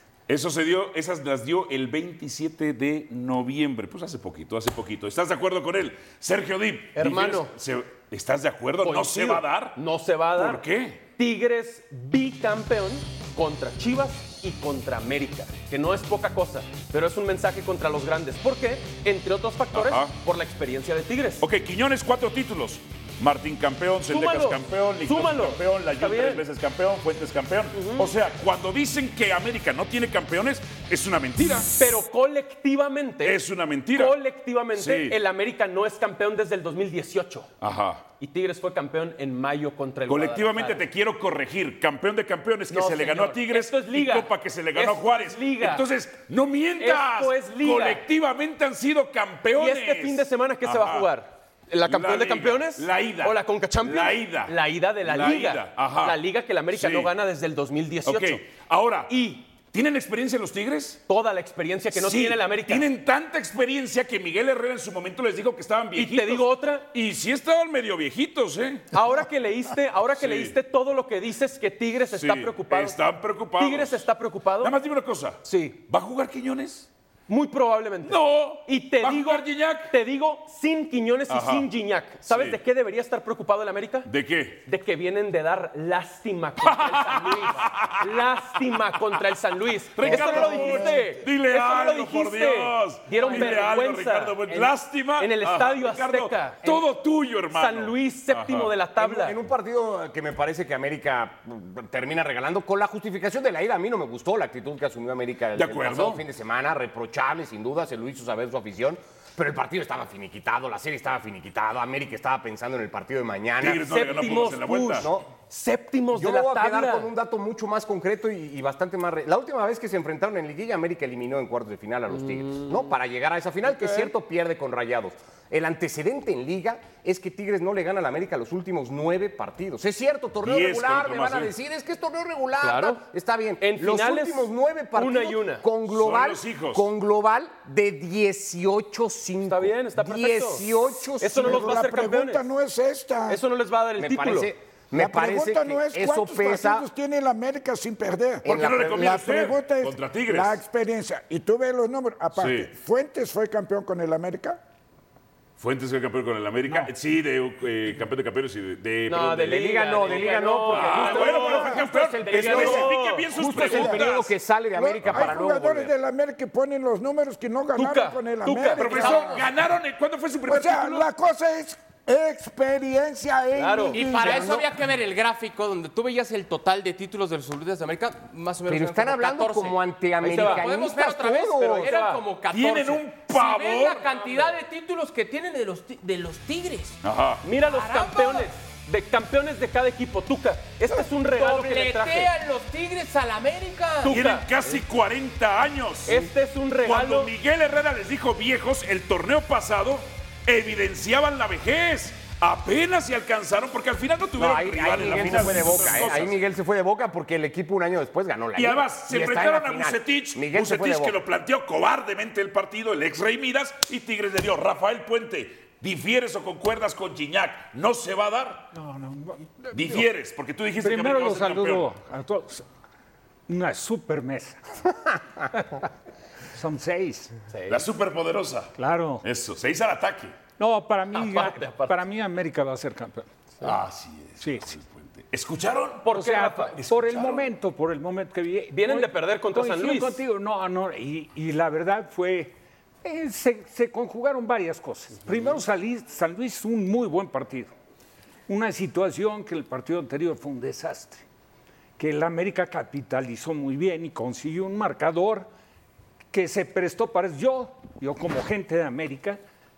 Eso se dio, esas las dio el 27 de noviembre. Pues hace poquito, hace poquito. ¿Estás de acuerdo con él? Sergio Dip. Hermano. ¿difieres? Se- ¿Estás de acuerdo? ¿No se Coincido. va a dar? No se va a dar. ¿Por qué? Tigres bicampeón contra Chivas y contra América, que no es poca cosa, pero es un mensaje contra los grandes. ¿Por qué? Entre otros factores, Ajá. por la experiencia de Tigres. Ok, Quiñones, cuatro títulos. Martín campeón, Sendecas Súmalo, Pues campeón, Nicos súmalo. campeón, Está Layun bien. tres veces campeón, Fuentes campeón. O sea, cuando dicen que América no tiene campeones, es una mentira. Pero colectivamente. Es una mentira. Colectivamente, Sí. el América no es campeón desde el 2018. Ajá. Y Tigres fue campeón en mayo contra el Colectivamente te Guadalajara. quiero corregir. Campeón de campeones que No, se le ganó a señor. Tigres Esto es liga. y Copa que se le ganó Esto a Juárez. es liga. Entonces, no mientas. Esto es liga. Colectivamente han sido ¿Y campeones. este fin de semana qué se va a Ajá. jugar? ¿La campeón La de liga, campeones? la ida. ¿O la Conca Champions? La ida. La ida de la, La liga. ida, ajá. La liga que el América Sí. no gana desde el 2018. Ok, ahora. Y ¿Tienen experiencia los Tigres? toda la experiencia que no Sí, tiene el América. Tienen tanta experiencia que Miguel Herrera en su momento les dijo que estaban te viejitos. digo otra. Y sí estaban medio viejitos, ¿eh? Ahora que leíste, ahora que Sí. leíste todo lo que dices que Tigres está Sí, preocupado. Están preocupados. Tigres está preocupado. Nada más dime una cosa. Sí. ¿Va a jugar Quiñones? Muy probablemente. No. Y te ¿Va a digo, jugar Gignac? te digo, sin Quiñones Ajá. y sin Gignac. ¿Sabes Sí. de qué debería estar preocupado el América? ¿De qué? de que vienen de dar lástima contra el San Luis. lástima contra el San Luis. Eso no Ricardo, lo dijiste. dile Eso no lo algo, por dijiste. Dios. Dieron Dile algo, vergüenza. Ricardo. en- Lástima. En el Ajá, estadio Ricardo, Azteca. En todo tuyo, hermano. San Luis, séptimo Ajá. de la tabla. En un partido que me parece que América mm, termina regalando con la justificación de la ida. A mí no me gustó la actitud que asumió América el, De el acuerdo. pasado fin de semana, reprochable sin duda, se lo hizo saber su afición. Pero el partido estaba finiquitado, la serie estaba finiquitada, América estaba pensando en el partido de mañana. Tigres no le ganó a Pumas séptimos, en la vuelta. Push, ¿no? séptimos Yo de me la voy a tabla. quedar con un dato mucho más concreto y, y bastante más. re- La última vez que se enfrentaron en liguilla, América eliminó en cuartos de final a los Tigres, Mm. ¿no? Para llegar a esa final, que es cierto, pierde con Rayados. El antecedente en liga es que Tigres no le gana al América los últimos nueve partidos. Es cierto, torneo Diez regular, contra me más, van a ¿eh? decir, es que es torneo regular. Claro. tal, Está bien. En los finales, últimos nueve partidos una y una. con global, los hijos. con global de 18-5. Está bien, está perfecto. 18-5. Eso no los va a la hacer pregunta campeones. no es esta. Eso no les va a dar el Me título. parece, me la parece pregunta que no es eso cuántos pesa. partidos tiene el América sin perder. ¿Por qué la no le pre- conviene La usted? pregunta es Contra Tigres. la experiencia. Y tú ves los números. Aparte, Sí. Fuentes fue campeón con el América. Fuentes fue campeón con el América. Sí, de eh, campeón de campeones y de. de- No, perdón, de De liga no, de liga no. porque Ah, justo- bueno, pero fue justo campeón. es el Que periodo- especifique bien sus Justo es el preguntas. periodo que sale de No, América para hay luego jugadores volver. del América que ponen los números que no ganaron Tuca, con el Tuca, América. Profesor, ganaron. el- ¿Cuándo fue su primer O sea, título? la cosa es experiencia e en Claro. Y liguilla, para eso ¿no? había que ver el gráfico donde tú veías el total de títulos de los Unidos de América, más o menos. Pero eran están como hablando 14. como Podemos ver antiamericanistas otra vez, pero todos. eran como 14. Tienen un Si ven la pavor. cantidad de títulos que tienen de los, ti- de los Tigres. Ajá. Mira los Caramba. campeones. De campeones de cada equipo. Tuca, este es un regalo que le traje. Dobletean los Tigres al América. Tú- Tienen casi 40 años. Este es un Cuando regalo. Miguel Herrera les dijo viejos, el torneo pasado evidenciaban la vejez. Apenas se alcanzaron porque al final no No, tuvieron ahí, ahí rival en la Miguel se final. fue de boca, ¿eh? Otras Ahí cosas. Miguel se fue de boca porque el equipo un año después ganó la Y liga. además se está en la enfrentaron a final. Bucetich. Miguel se fue de Bucetich que Boca. lo planteó cobardemente el partido, el ex Rey Miras, y Tigres le dio. Rafael Puente, ¿difieres o concuerdas con Gignac? ¿No se va a dar? No, no. Difieres, porque tú dijiste Primero que América los va a ser saludo campeón. a todos. Una super mesa. Son seis, La superpoderosa. claro. Eso, se hizo al ataque. No, para mí, Aparte, aparte. para mí América va a ser campeón. Así es. Sí, sí. ¿Escucharon? ¿Por O qué, sea, Rafa? por el ¿Escucharon? momento, por el momento que vi- Vienen Coin- de perder contra San coincido Luis. contigo, no, no, y, y la verdad fue, eh, se, se conjugaron varias cosas. Primero, salí- San Luis un muy buen partido. Una situación que el partido anterior fue un desastre, que el América capitalizó muy bien y consiguió un marcador que se prestó para eso. yo, yo como gente de América,